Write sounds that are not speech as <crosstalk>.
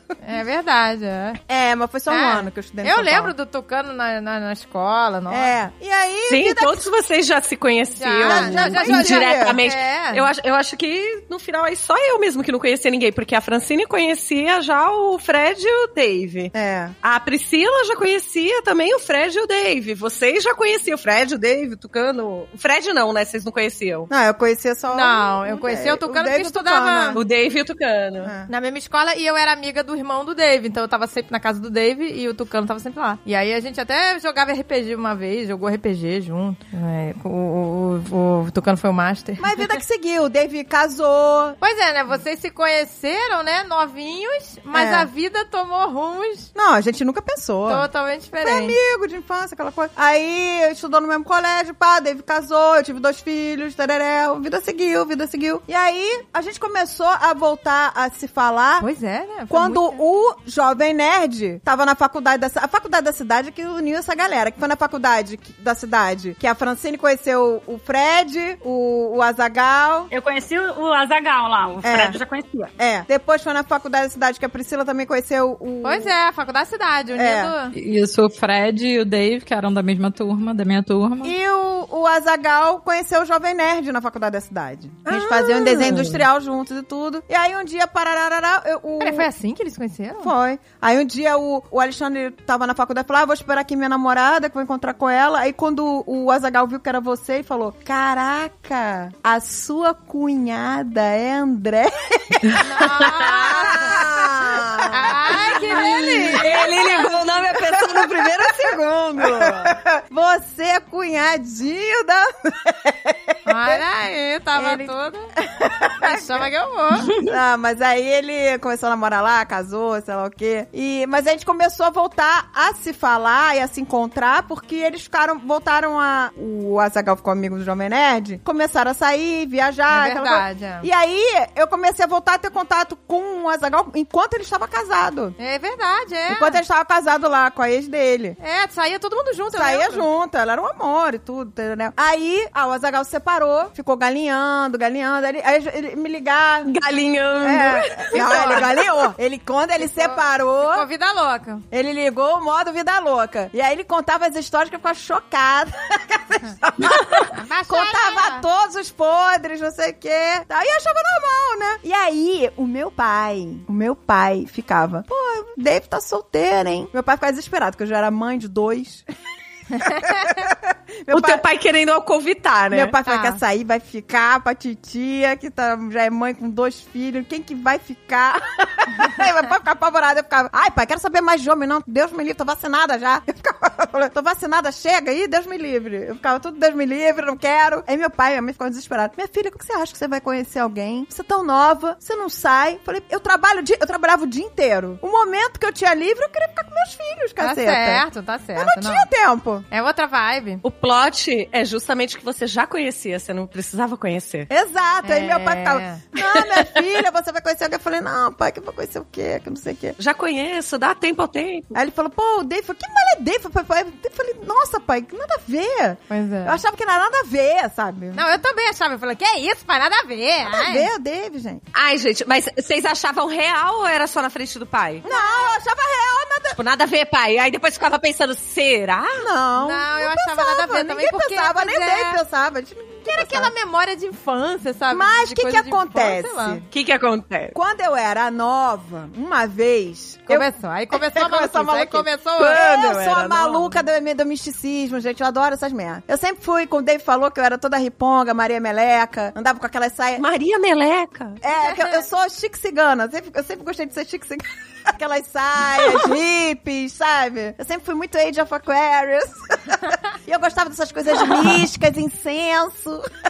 É verdade, é. <laughs> É, mas foi só um É. ano que eu estudei em Eu São lembro Paulo. do tocando na, na, na escola, nossa. É. E aí, Sim, vida- todos vocês já se conheciam Já, já, já, já, já. indiretamente. É. Eu, acho, eu acho que no final é só eu mesmo que não conhecia ninguém, porque a Francine conhecia já o Fred e o Dave. É. A Priscila já conhecia também o Fred e o Dave. Vocês já conheciam o Fred, o Dave, o Tucano. O Fred não, né? Vocês não conheciam. Não, eu conhecia só o- Não, eu o conhecia o Dave- Tucano Dave porque estudava- Tucano. O Dave e o Tucano. É. Na mesma escola, e eu era amiga do irmão do Dave, então eu tava sempre na casa do Dave e o Tucano tava sempre lá. E aí a gente até jogava RPG uma vez, jogou RPG junto. É, o, o, o- o Tucano foi o master. Mas vida que seguiu, o Dave casou. Pois é, né? Vocês se conheceram, né? Novinhos, mas É. a vida tomou rumos Não, a gente nunca pensou. totalmente Foi diferentes. amigo de infância, aquela coisa. Aí estudou no mesmo colégio, pá, Dave casou, eu tive dois filhos, tereréu, vida seguiu, vida seguiu. E aí a gente começou a voltar a se falar. Pois é, né? Foi Quando muito- o jovem nerd tava na faculdade da ci- a faculdade da cidade que uniu essa galera, que foi na faculdade que- da cidade que a Francine conheceu o Fred, o, o Azagal. Eu conheci o Azagal lá, o Fred eu já conhecia. É, depois foi na faculdade da cidade que a Priscila também conheceu o Pois é, a faculdade da cidade, unido. É. Isso, o Fred e o Dave, que eram da mesma turma, da minha turma. E o, o Azagal conheceu o Jovem Nerd na faculdade da cidade. A gente fazia um desenho industrial juntos e tudo. E aí um dia, parararará, eu- o. Peraí, foi assim que eles se conheceram? Foi. Aí um dia o, o Alexandre tava na faculdade e falou: ah, vou esperar aqui minha namorada, que vou encontrar com ela. Aí quando o Azagal viu que era você, ele falou: Caraca, a sua cunhada é André. Ah! <laughs> Ai, que delícia! Ele ligou o nome à pessoa no primeiro segundo. <laughs> você é cunhadinho da. Olha aí, tava todo. Me Chama que eu vou. Ah, mas aí ele começou a namorar lá, casou, sei lá o quê. E, mas a gente começou a voltar a se falar e a se encontrar, porque eles ficaram, voltaram a. O Azagal ficou amigo do Jovem Nerd, começaram a sair, viajar, é aquela verdade. coisa. E aí eu comecei a voltar a ter contato com o Azagal enquanto ele estava casado. É, é verdade, é. Enquanto ele estava casado lá com a ex dele. É, saía todo mundo junto, eu Saía lembro. junto, ela era um amor e tudo, entendeu? Aí, ah, o Azagal se separou, ficou galinhando, galinhando. Aí, aí ele me ligar, Galinhando. é, não, Então, ele galinhou. Ele, quando ele separou, Ficou vida louca. ele ligou o modo vida louca. E aí ele contava as histórias que eu ficava chocada. Mas contava era. todos os podres, não sei o quê. Aí achava normal, né? E aí, o meu pai, o meu pai ficava, pô, o Dave tá solteiro, hein? Meu pai ficava desesperado, porque eu já era mãe de <laughs> dois. Meu o teu pai querendo alcovitar, né? Meu pai falou Tá. que quer sair, vai ficar pra titia, que tá, já é mãe com dois filhos, quem que <laughs> vai ficar? Aí meu pai ficava apavorado, eu ficava, ai pai, quero saber mais de homem, não, Deus me livre, tô vacinada já. Eu ficava, falando, tô vacinada, chega aí, Deus me livre. Eu ficava, tudo Deus me livre, não quero. Aí meu pai e minha mãe ficavam desesperados. Minha filha, o que você acha que você vai conhecer alguém? Você é tão nova, você não sai. Eu Falei, eu trabalho, o dia- eu trabalhava o dia inteiro. O momento que eu tinha livre, eu queria ficar com meus filhos, Tá caceta. certo, tá certo. Eu não tinha tempo. É outra vibe. O plot é justamente o que você já conhecia, você não precisava conhecer. Exato. Aí meu pai É. ficava, não, minha filha, você vai conhecer alguém. Eu falei, não, pai, que eu vou conhecer o quê? Que eu não sei o quê. Já conheço, dá tempo ao tempo. Aí ele falou, pô, o Dave, falou, que malha é Dave? Pai, pai? Eu falei, nossa, pai, que nada a ver. Pois é. Eu achava que não era nada a ver, sabe? Não, é. eu também achava. Eu falei, que é isso, faz nada a ver. Nada a ai. ver, o Dave, gente. Ai, gente, mas vocês achavam real ou era só na frente do pai? Não, eu achava real, nada... Tipo, nada a ver, pai. Aí depois ficava pensando, será? Não, Não, eu achava nada a ver também, Ninguém porque, pensava, nem o pois é. Dave pensava. a gente- Que era aquela memória de infância, sabe? Mas De o que que coisa de acontece? infância, sei lá. O que que acontece? Quando eu era nova, uma vez... eu- Começou, aí começou a <laughs> Começou a maluquice, aí maluquice. começou... É, Eu Quando sou a era maluca do, do misticismo, gente. Eu adoro essas merdas. Eu sempre fui, quando o Dave falou que eu era toda riponga, Maria Meleca, andava com aquelas saias. Maria Meleca. É, que eu, eu sou chique cigana. Eu sempre, eu sempre gostei de ser chique cigana. <laughs> <laughs> Aquelas saias, hippies, sabe? Eu sempre fui muito Age of Aquarius. <laughs> e eu gostava dessas coisas místicas, incenso.